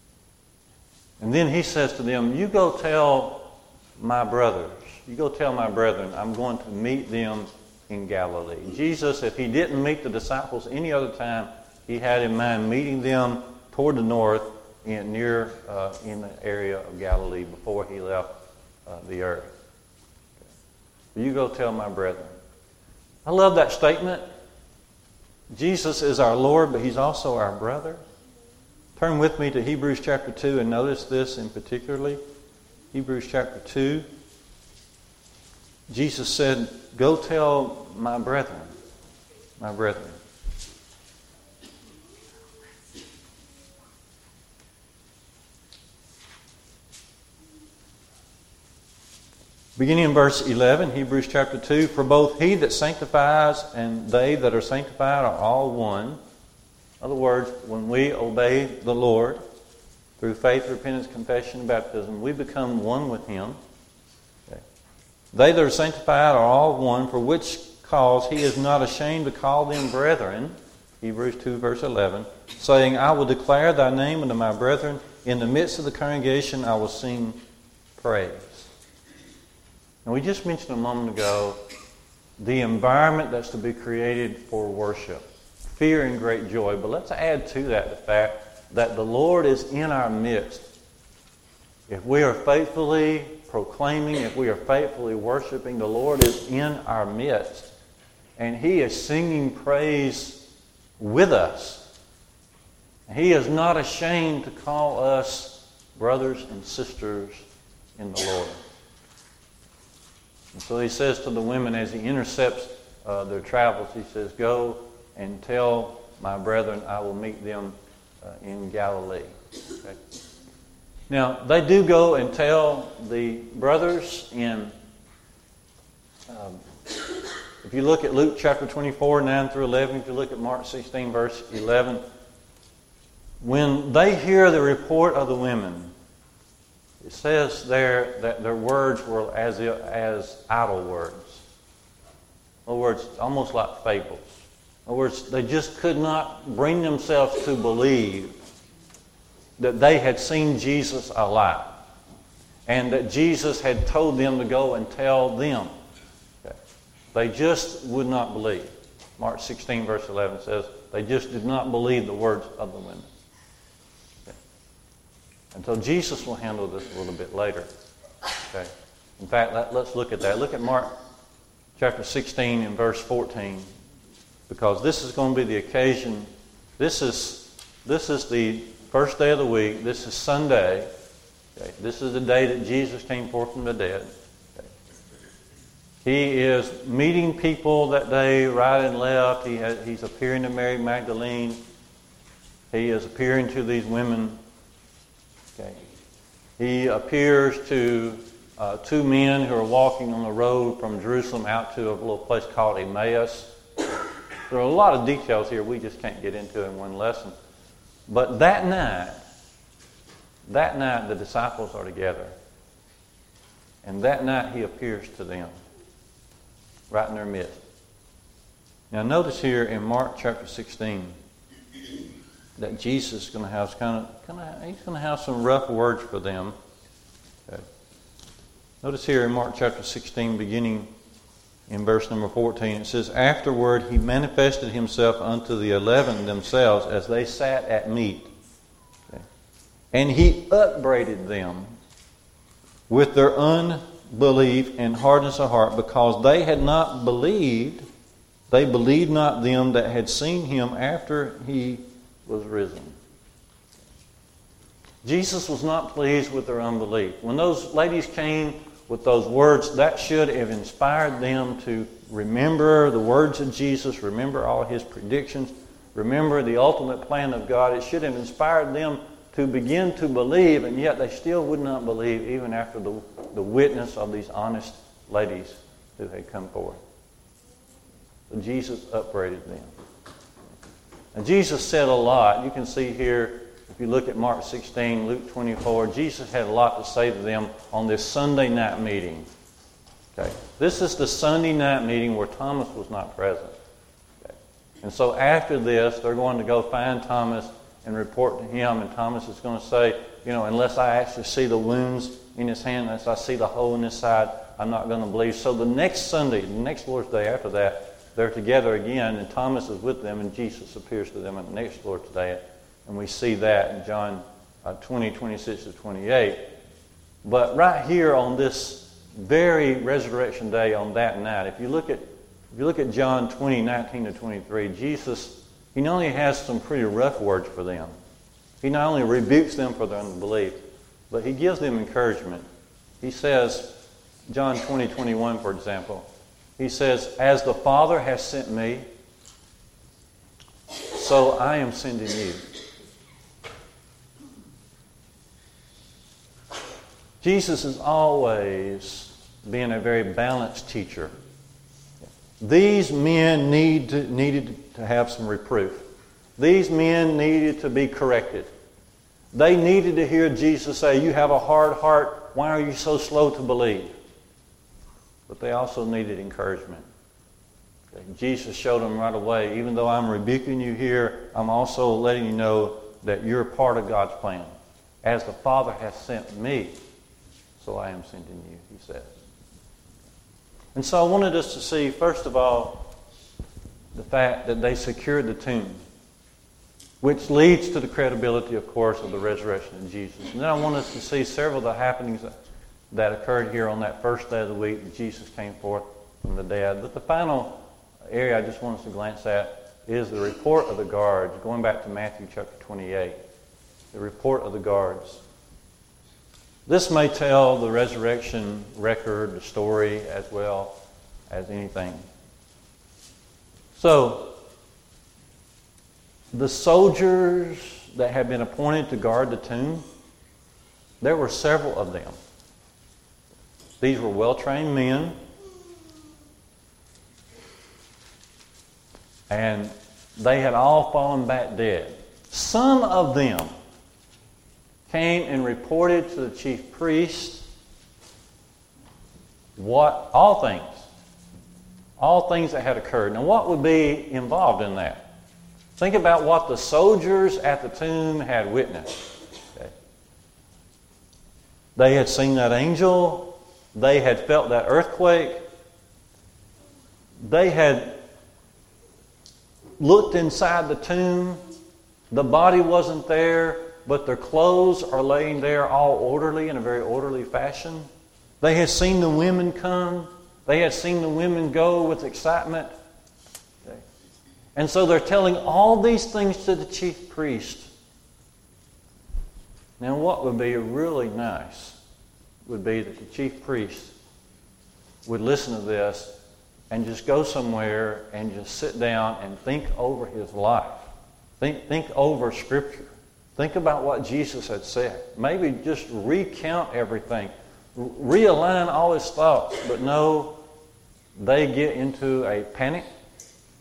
And then he says to them, You go tell my brothers, you go tell my brethren, I'm going to meet them in Galilee. Jesus, if he didn't meet the disciples any other time, he had in mind meeting them toward the north in, near uh, in the area of Galilee before he left uh, the earth. Okay. You go tell my brethren. I love that statement. Jesus is our Lord, but he's also our brother. Turn with me to Hebrews chapter 2 and notice this in particularly. Hebrews chapter 2. Jesus said, Go tell my brethren, my brethren. Beginning in verse 11, Hebrews chapter 2 For both he that sanctifies and they that are sanctified are all one. In other words, when we obey the Lord through faith, repentance, confession, and baptism, we become one with him. Okay. They that are sanctified are all one, for which cause he is not ashamed to call them brethren. Hebrews 2, verse 11, saying, I will declare thy name unto my brethren. In the midst of the congregation I will sing praise. And we just mentioned a moment ago the environment that's to be created for worship fear and great joy. But let's add to that the fact that the Lord is in our midst. If we are faithfully proclaiming, if we are faithfully worshiping, the Lord is in our midst. And He is singing praise with us. He is not ashamed to call us brothers and sisters in the Lord. And so he says to the women as he intercepts uh, their travels, he says, Go and tell my brethren I will meet them uh, in Galilee. Okay? Now, they do go and tell the brothers in, um, if you look at Luke chapter 24, 9 through 11, if you look at Mark 16, verse 11, when they hear the report of the women, it says there that their words were as, as idle words. In other words, almost like fables. In other words, they just could not bring themselves to believe that they had seen Jesus alive and that Jesus had told them to go and tell them. They just would not believe. Mark 16, verse 11 says, they just did not believe the words of the women. And so Jesus will handle this a little bit later. Okay. In fact, let, us look at that. Look at Mark chapter 16 and verse 14, because this is going to be the occasion. This is this is the first day of the week. This is Sunday. Okay. This is the day that Jesus came forth from the dead. Okay. He is meeting people that day, right and left. He has, he's appearing to Mary Magdalene. He is appearing to these women Okay. He appears to uh, two men who are walking on the road from Jerusalem out to a little place called Emmaus. There are a lot of details here we just can't get into in one lesson. But that night, that night the disciples are together. And that night he appears to them, right in their midst. Now notice here in Mark chapter 16, that Jesus is going to have kind of, kind of he's going to have some rough words for them. Okay. Notice here in Mark chapter 16, beginning in verse number 14, it says, Afterward he manifested himself unto the eleven themselves as they sat at meat. Okay. And he upbraided them with their unbelief and hardness of heart because they had not believed, they believed not them that had seen him after he was risen. Jesus was not pleased with their unbelief. When those ladies came with those words, that should have inspired them to remember the words of Jesus, remember all his predictions, remember the ultimate plan of God. It should have inspired them to begin to believe, and yet they still would not believe even after the, the witness of these honest ladies who had come forth. Jesus upbraided them. And Jesus said a lot. You can see here, if you look at Mark 16, Luke 24, Jesus had a lot to say to them on this Sunday night meeting. Okay. This is the Sunday night meeting where Thomas was not present. Okay. And so after this, they're going to go find Thomas and report to him, and Thomas is going to say, you know, unless I actually see the wounds in his hand, unless I see the hole in his side, I'm not going to believe. So the next Sunday, the next Lord's Day after that, they're together again, and Thomas is with them, and Jesus appears to them at the next Lord's Day. And we see that in John uh, 20, 26 to 28. But right here on this very resurrection day on that night, if you look at if you look at John 20, 19 to 23, Jesus, he not only has some pretty rough words for them, he not only rebukes them for their unbelief, but he gives them encouragement. He says, John 20, 21, for example, he says, As the Father has sent me, so I am sending you. Jesus is always being a very balanced teacher. These men need to, needed to have some reproof. These men needed to be corrected. They needed to hear Jesus say, You have a hard heart. Why are you so slow to believe? But they also needed encouragement. Okay. Jesus showed them right away, even though I'm rebuking you here, I'm also letting you know that you're part of God's plan. As the Father has sent me, so I am sending you, he says. And so I wanted us to see, first of all, the fact that they secured the tomb, which leads to the credibility, of course, of the resurrection of Jesus. And then I want us to see several of the happenings that, that occurred here on that first day of the week that Jesus came forth from the dead. But the final area I just want us to glance at is the report of the guards, going back to Matthew chapter 28. The report of the guards. This may tell the resurrection record, the story, as well as anything. So, the soldiers that had been appointed to guard the tomb, there were several of them. These were well trained men. And they had all fallen back dead. Some of them came and reported to the chief priest what all things, all things that had occurred. Now, what would be involved in that? Think about what the soldiers at the tomb had witnessed. Okay. They had seen that angel. They had felt that earthquake. They had looked inside the tomb. The body wasn't there but their clothes are laying there all orderly in a very orderly fashion. They had seen the women come. They had seen the women go with excitement. Okay. And so they're telling all these things to the chief priest. Now, what would be really nice would be that the chief priest would listen to this and just go somewhere and just sit down and think over his life. Think, think over Scripture. Think about what Jesus had said. Maybe just recount everything, realign all his thoughts. But no, they get into a panic.